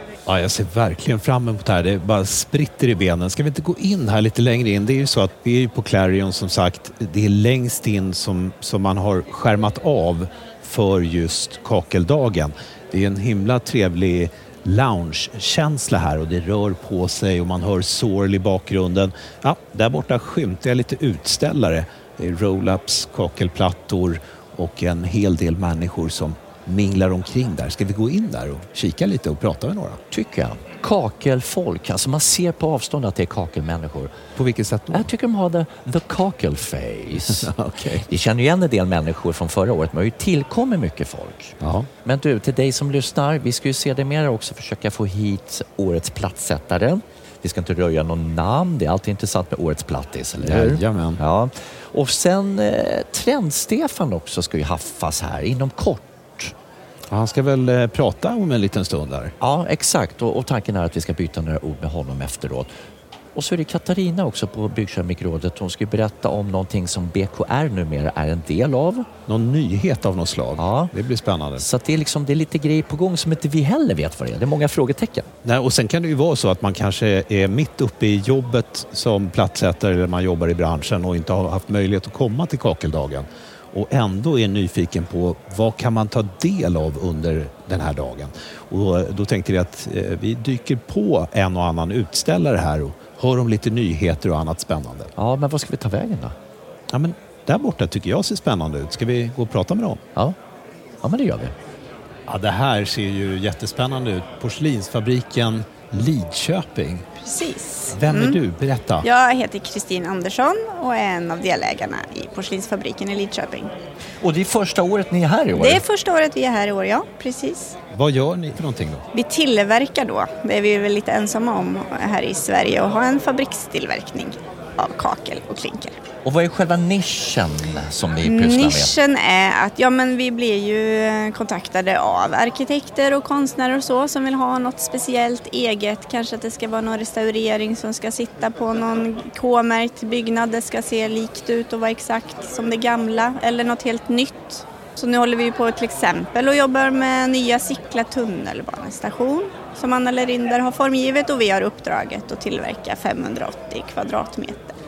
Ja, jag ser verkligen fram emot det här. Det bara spritter i benen. Ska vi inte gå in här lite längre in? Det är ju så att vi är ju på Clarion som sagt. Det är längst in som, som man har skärmat av för just kakeldagen. Det är en himla trevlig loungekänsla här och det rör på sig och man hör sorl i bakgrunden. Ja, där borta skymtar jag lite utställare. Det är roll-ups, kakelplattor och en hel del människor som minglar omkring där. Ska vi gå in där och kika lite och prata med några? Tycker jag. Kakelfolk. Alltså man ser på avstånd att det är kakelmänniskor. På vilket sätt då? Jag tycker de har the, the kakel face. Okej. Vi känner igen en del människor från förra året, men det har ju tillkommit mycket folk. Ja. Men du, till dig som lyssnar, vi ska ju se det mer också försöka få hit årets plattsättare. Vi ska inte röja någon namn, det är alltid intressant med årets plattis, eller hur? Jajamän. Ja. Och sen eh, Trend-Stefan också ska ju haffas här inom kort. Han ska väl eh, prata om en liten stund där. Ja, exakt. Och, och tanken är att vi ska byta några ord med honom efteråt. Och så är det Katarina också på Byggkeramikrådet. Hon ska berätta om någonting som BKR numera är en del av. Någon nyhet av något slag. Ja. Det blir spännande. Så det, är liksom, det är lite grejer på gång som inte vi heller vet vad det är. Det är många frågetecken. Nej, och sen kan det ju vara så att man kanske är mitt uppe i jobbet som plattsättare eller man jobbar i branschen och inte har haft möjlighet att komma till kakeldagen och ändå är nyfiken på vad kan man ta del av under den här dagen. Och då tänkte vi att eh, vi dyker på en och annan utställare här och hör om lite nyheter och annat spännande. Ja, men vad ska vi ta vägen då? Ja, men där borta tycker jag ser spännande ut. Ska vi gå och prata med dem? Ja, ja men det gör vi. Ja, det här ser ju jättespännande ut. Porslinsfabriken Lidköping. Precis. Vem är du? Berätta. Jag heter Kristin Andersson och är en av delägarna i porslinsfabriken i Lidköping. Och det är första året ni är här i år? Det är första året vi är här i år, ja. Precis. Vad gör ni för någonting då? Vi tillverkar då, det är vi väl lite ensamma om här i Sverige, att ha en fabrikstillverkning av kakel och klinker. Och vad är själva nischen som ni pysslar med? Nischen är att ja, men vi blir ju eh, kontaktade av arkitekter och konstnärer och så som vill ha något speciellt eget. Kanske att det ska vara någon restaurering som ska sitta på någon K-märkt byggnad. Det ska se likt ut och vara exakt som det gamla eller något helt nytt. Så nu håller vi på till exempel och jobbar med nya Sickla tunnelbanestation som Anna Lerinder har formgivit och vi har uppdraget att tillverka 580 kvadratmeter.